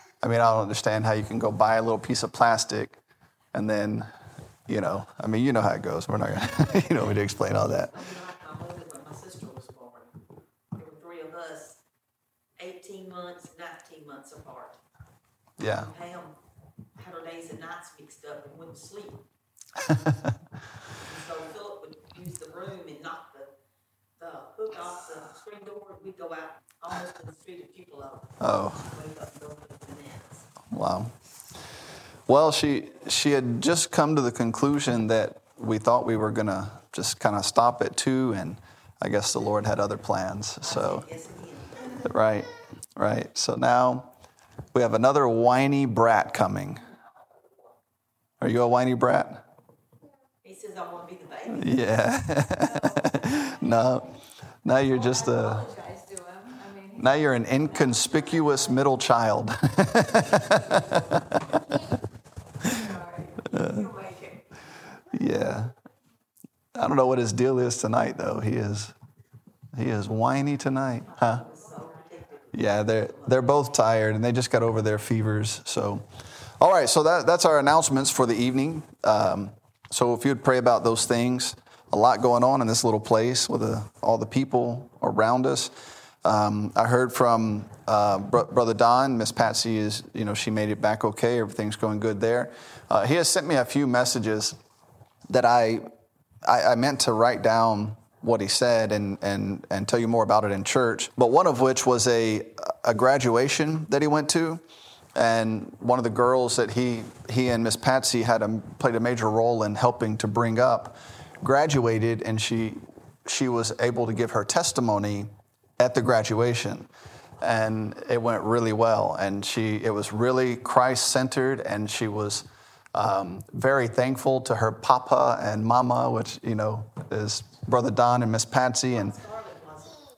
I mean, I don't understand how you can go buy a little piece of plastic and then, you know, I mean, you know how it goes. We're not going to, you know, we to explain all that. My sister was born. There were three of us, 18 months, 19 months apart. Yeah. Pam had her days and nights mixed up and wouldn't sleep. and so Philip would use the broom and knock the, the hook off the screen door, and we'd go out almost in the street of Tupelo. Oh. Wake up and go to the nets. Wow. Well, she she had just come to the conclusion that we thought we were going to just kind of stop at two, and I guess the Lord had other plans. So, right, right. So now we have another whiny brat coming. Are you a whiny brat? He says, I want to be the baby. Yeah. no, now you're just a. apologize to him. I mean, Now you're an inconspicuous middle child. yeah. I don't know what his deal is tonight though. He is he is whiny tonight. Huh? Yeah, they're they're both tired and they just got over their fevers. So all right, so that, that's our announcements for the evening. Um, so if you'd pray about those things, a lot going on in this little place with the, all the people around us. Um, I heard from uh, Br- Brother Don, Miss Patsy is, you know, she made it back okay. Everything's going good there. Uh, he has sent me a few messages that I, I, I meant to write down what he said and, and, and tell you more about it in church. But one of which was a, a graduation that he went to. And one of the girls that he, he and Miss Patsy had a, played a major role in helping to bring up graduated, and she, she was able to give her testimony at the graduation. And it went really well. And she, it was really Christ centered, and she was um, very thankful to her papa and mama, which, you know, is Brother Don and Miss Patsy. And